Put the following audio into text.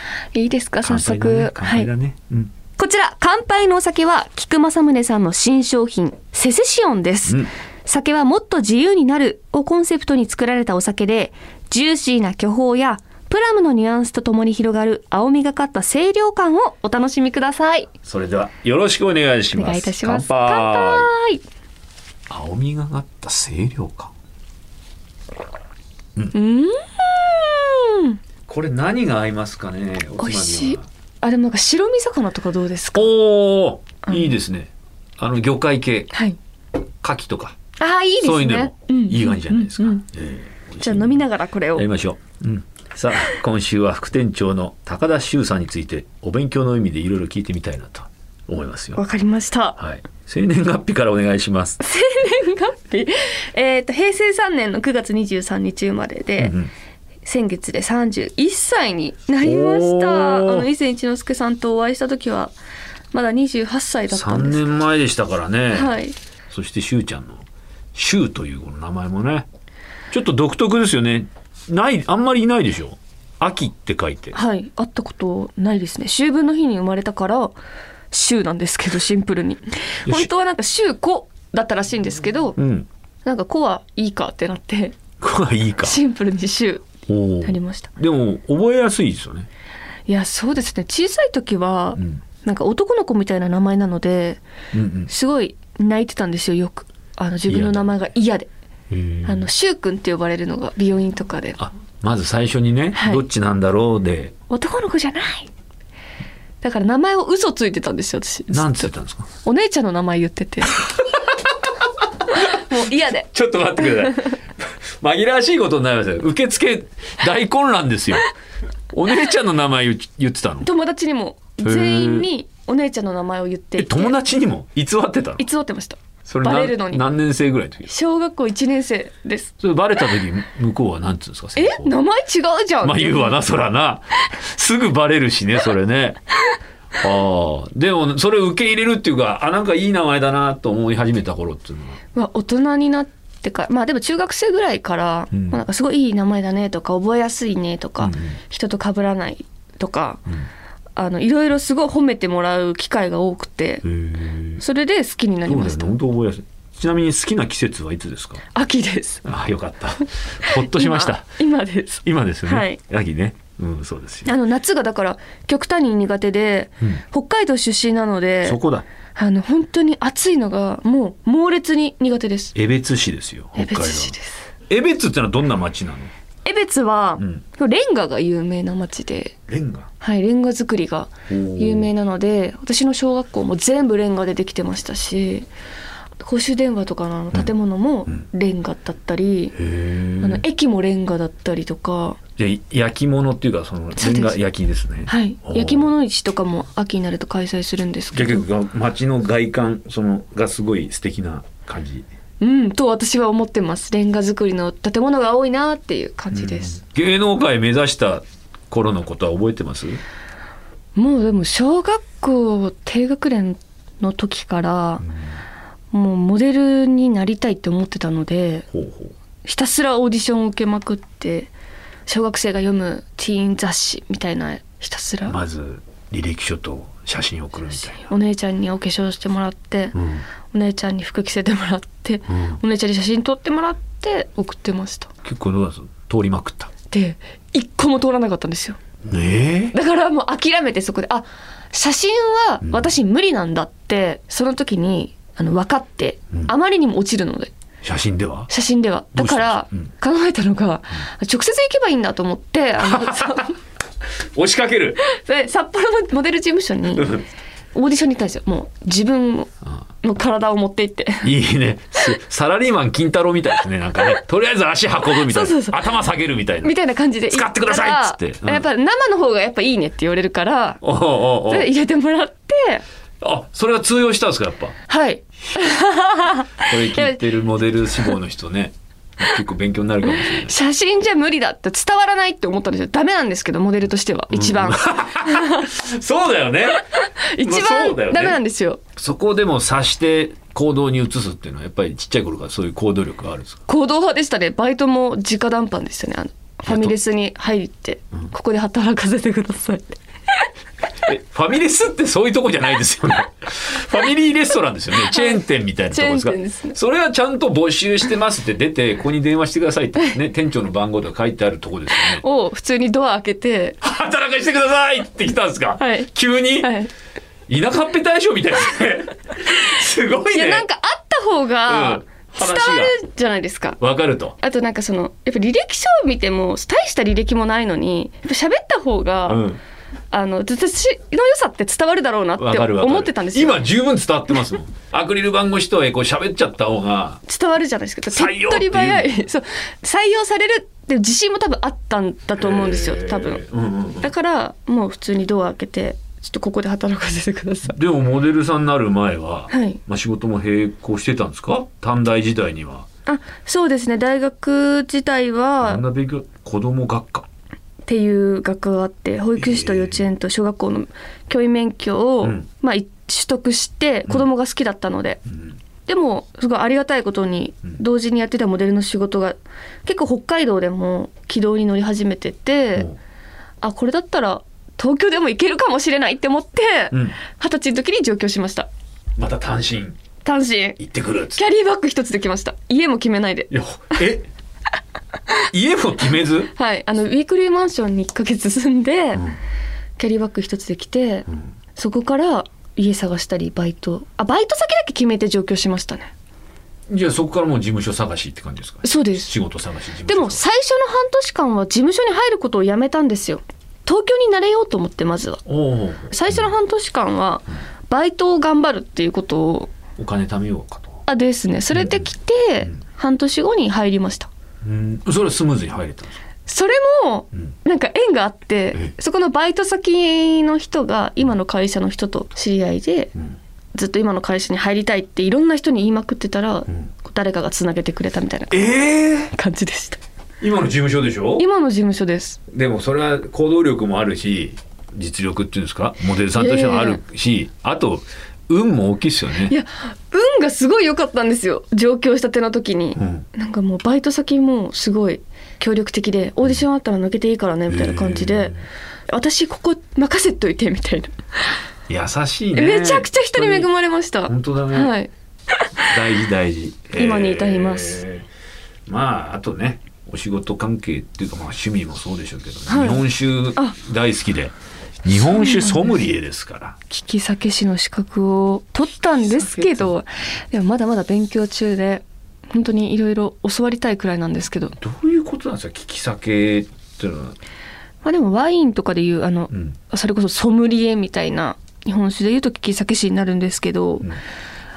いいですか早速、乾杯だね、乾杯だねこちら乾杯のお酒は菊正宗さんの新商品セセシオンです、うん酒はもっと自由になるをコンセプトに作られたお酒でジューシーな巨峰やプラムのニュアンスとともに広がる青みがかった清涼感をお楽しみくださいうんそれではよろしくお願いしおます願いいたします乾杯乾青みがかった清涼感杯うんこれ何が合いますかねおつまみは美味しいあでもなんか白身魚とかどうですかおーうんいいですね、あの魚介系はい牡蠣とかあーいいですねそういうのもいい感じじゃないですうかんうんうんええじゃあ飲みながらこれをやりましょう、うん、さあ今週は副店長の高田修さんについてお勉強の意味でいろいろ聞いてみたいなと思いますよわかりましたはい生年月日からお願いします、月日 えっと平成3年の9月23日生まれで、うんうん先月で31歳になりましたあおーの以前一之輔さんとお会いした時はまだ28歳だった3んです年前でしたからね、はいそして修ちゃんの修というこの名前もねちょっと独特ですよねないあんまりいないでしょ秋って書いてはい会ったことないですね秋分の日に生まれたから週なんですけどシンプルにし本当はなんか週子だったらしいんですけどうんなんか子はいいかってなってこれはいいかシンプルに週おおになりましたでも覚えやすいですよね、いやそうですね小さい時はうんなんか男の子みたいな名前なのでうんうんすごい泣いてたんですよよくあの自分の名前が嫌でへーあのしゅうくんって呼ばれるのが美容院とかであまず最初にね、はいどっちなんだろうで男の子じゃないだから名前を嘘ついてたんですよ私なんつってたんですかお姉ちゃんの名前言って てもう嫌でちょっと待ってください 紛らわしいことになりますよ受付大混乱ですよお姉ちゃんの名前言言ってたの友達にも全員にお姉ちゃんの名前を言ってえいて友達にも偽ってたの偽ってましたそれバなレるのに何年生ぐらいの時小学校1年生ですそれバレた時向こうはなんつうんですかえ先方名前違うじゃんまあ言うわなそらなすぐバレるしねそれねああでもそれ受け入れるっていうかあなんかいい名前だなと思い始めた頃っていうのはまあ、大人になってからまあでも中学生ぐらいから、うんまあ、なんかすごいいい名前だねとか覚えやすいねとか、うんうん人と被らないとか、んあのいろいろすごい褒めてもらう機会が多くてへえそれで好きになりそうまだよしねた、本当覚えやすいちなみに好きな季節はいつです か秋ですああよかったほっとしました今今です今ですよね、はい秋ねうんそうですよ、あの夏がだから極端に苦手で、うん北海道出身なのでそこだあの本当に暑いのがもう猛烈に苦手です江別市ですよ北江海道別市です江別ってのはどんな町なの江別は、うんレンガが有名な町でレンガはい、レンガ作りが有名なので私の小学校も全部レンガでできてましたし公衆電話とかのあの建物もんレンガだったり、へえあの駅もレンガだったりとか、じゃあ焼き物っていうかそのレンガ焼きですねはいお、ー焼き物市とかも秋になると開催するんですけ結ど、局町の外観そのがすごい素敵な感じうん、と私は思ってますレンガ作りの建物が多いなっていう感じです、芸能界目指した頃のことは覚えてますもうでも小学校低学年の時から、もうモデルになりたいって思ってたのでほうほうひたすらオーディションを受けまくって小学生が読むティーン雑誌みたいなひたすら、まず履歴書と写真を送るみたいお姉ちゃんにお化粧してもらって、な、うんお姉ちゃんに服着せてもらって、うんお姉ちゃんに写真撮ってもらって送ってました結構どうだった通りまくったで一個も通らなかったんですよねだからもう諦めてそこであ写真は私無理なんだって、その時にあの分かって、うんあまりにも落ちるのでえ写真では写真ではどだうしたからうん考えたのが、直接行けばいいんだと思って あのそう押しかけるで札幌のモデル事務所にオーディションに行ったんですよもう自分の体を持って行って いいねすサラリーマン金太郎みたいですねなんかねとりあえず足運ぶみたいなそうそうそう頭下げるみたいなみたいな感じで行使ってくださいっつってうんやっぱ生の方がやっぱいいねって言われるからおうおうおそうれで入れてもらってあそれが通用したんですかやっぱはいこれ聞いてるモデル志望の人ね結構勉強になるかもしれない。写真じゃ無理だって伝わらないって思ったんですよ。ダメなんですけど、モデルとしては。一番。そうだよね。 一まあそ番うだよねダメなんですよ。そこでも察して行動に移すっていうのはやっぱりちっちゃい頃からそういう行動力があるんですか。行動派でしたね。バイトも直談判でしたね。あのファミレスに入って、ここで働かせてください。えファミレスってそういうとこじゃないです よね。ファミリーレストランですよね。チェーン店みたいなとこですか。チェーン店ですねそれはちゃんと募集してますって出てここに電話してくださいってね店長の番号とか書いてあるとこですよね。を普通にドア開けて、働かしてくださいって来たんですか。はい急に、はい。田舎っぺ大将みたいですね。すごいいや、ね。なんかあった方うがん伝話わがるじゃないですか。わかると。あとなんかその、やっぱ履歴書を見ても、大した履歴もないのに、やっぱ喋った方が、うん。あの、私の良さって伝わるだろうなっわてかるわかる。思ってたんですよ。今十分伝わってますもん。アクリル板越しとはいえこう喋っちゃった方が。伝わるじゃないですか。採手っ用取り早ってい。そう。 採用されるって自信も多分あったんだと思うんですよえ、ー多分。うんうんうんだから、もう普通にドア開けて、ちょっとここで働かせてください。でもモデルさんになる前は、はいまあ仕事も並行してたんですか短大時代には。あ、そうですね。大学時代あはん、な勉強、子供学科。っていう学科があって保育士と幼稚園と小学校の教員免許を、うんまあ、い取得して子供が好きだったので、んでもすごいありがたいことにん同時にやってたモデルの仕事が結構北海道でも軌道に乗り始めてて、もあこれだったら東京でも行けるかもしれないって思ってう二う十、ん。歳の時に上京しましたまた単身単身行ってくるっつってキャリーバッグ一つできました家も決めないでいや、 え家も決めずはいあのウィークリーマンションに1ヶ月住んで、んキャリーバッグ一つできて、んそこから家探したりバイトあバイト先だけ決めて上京しましたねじゃあそこからもう事務所探しって感じですかそうです仕事探し事務所探しでも最初の半年間は事務所に入ることをやめたんですよ東京に慣れようと思ってまずはおう最初の半年間はバイトを頑張るっていうことをお金貯めようかと、あですねそれできてうん半年後に入りましたうん、それはスムーズに入れたんですかそれもうんなんか縁があってえそこのバイト先の人が今の会社の人と知り合いでうんずっと今の会社に入りたいっていろんな人に言いまくってたら、ん誰かがつなげてくれたみたいなええ感じでした今の事務所でしょ今の事務所ですでもそれは行動力もあるし実力っていうんですかモデルさんとしてもあるしあと運も大きいですよいね。や運がすごい良かったんですよ上京したての時に、うんなんかもうバイト先もすごい協力的でオーディションあったら抜けていいからねみたいな感じで、私ここ任せといてみたいな、優しいね。めちゃくちゃ人に恵まれました本当だねはい大事大事。今に至りますえー。まああとねお仕事関係っていうかまあ趣味もそうでしょうけど、はい日本あ酒大好きで日本酒ソムリエですから。聞き酒師の資格を取ったんですけどでもまだまだ勉強中で本当にいろいろ教わりたいくらいなんですけどどういうことなんですか聞き酒っていうのは。まあでもワインとかでいうあの、うんそれこそソムリエみたいな日本酒でいうと利き酒師になるんですけど、ん